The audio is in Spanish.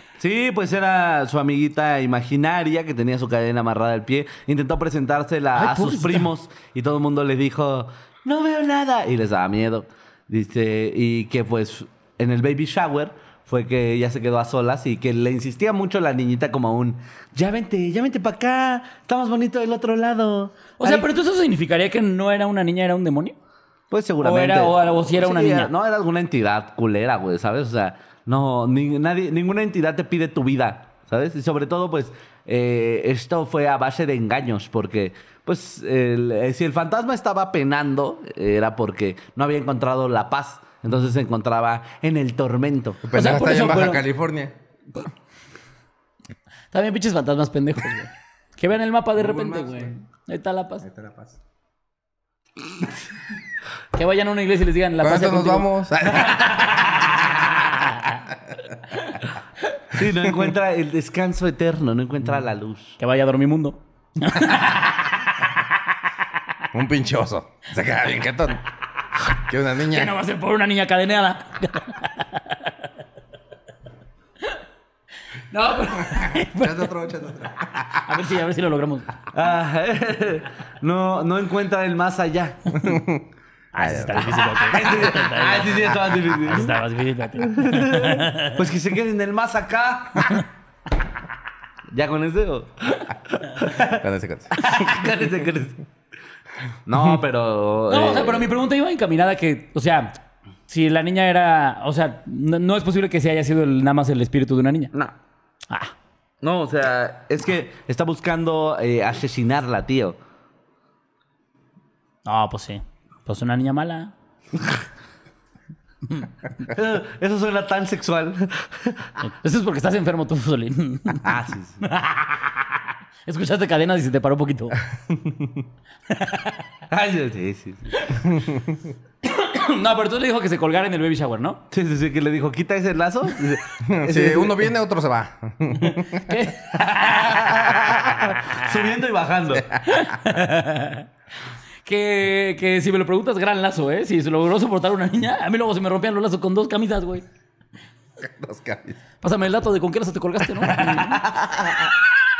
Sí, pues era su amiguita imaginaria que tenía su cadena amarrada al pie. Intentó presentársela Ay, a sus pobrecita. primos y todo el mundo le dijo, no veo nada. Y les daba miedo. Dice, y que pues en el baby shower fue que ella se quedó a solas y que le insistía mucho la niñita como un, ya vente, ya vente para acá, estamos bonito del otro lado. O sea, Ay, pero entonces eso significaría que no era una niña, era un demonio. Pues seguramente. O era- o algo, o si era una niña. No, era alguna entidad culera, güey, ¿sabes? O sea, no, ni- nadie, ninguna entidad te pide tu vida, ¿sabes? Y sobre todo, pues, eh, esto fue a base de engaños, porque, pues, el- eh, si el fantasma estaba penando, era porque no había encontrado la paz. Entonces se encontraba en el tormento. O sea, Pendejo está por allá eso, en Baja pero- California. También pinches fantasmas pendejos, güey. Que vean el mapa de Google repente, Maps, güey. güey. Ahí está La Paz. está la paz. Que vayan a una iglesia y les digan La Con Paz. esto sea nos contigo. vamos. Sí, no encuentra el descanso eterno, no encuentra la luz. Que vaya a Dormimundo. Un pinche oso. Se queda bien quietón. Que una Que no va niña. a ser por una niña cadeneada. No, pero... Échate otro, échate otro. A ver si, a ver si lo logramos. Ah, no, no encuentra el más allá. Ah, sí está difícil. ok. Ah, sí, sí, estaba difícil. Ah, sí Está más difícil. espérate. Pues que se queden en el más acá. ¿Ya con eso? Con ese coche. Cállense, cállense. No, pero. No, o sea, eh, pero mi pregunta iba encaminada que, o sea, si la niña era, o sea, no, no es posible que se haya sido el- nada más el espíritu de una niña. No. Ah, No, o sea, es que está buscando eh, asesinarla, tío. no, pues sí. Pues una niña mala. Eso suena tan sexual. Eso es porque estás enfermo tú, Solín. Ah, sí, sí. Escuchaste cadenas y se te paró un poquito. Ay, sí, sí, sí. No, pero tú le dijo que se colgara en el baby shower, ¿no? Sí, sí, sí, que le dijo, quita ese lazo. Dice, Si uno viene, otro se va. ¿Qué? Subiendo y bajando. Que, que si me lo preguntas, gran lazo, ¿eh? Si se logró soportar una niña, a mí luego se me rompían los lazos con dos camisas, güey. Los cambios. Pásame el dato de con qué lazo te colgaste, ¿no?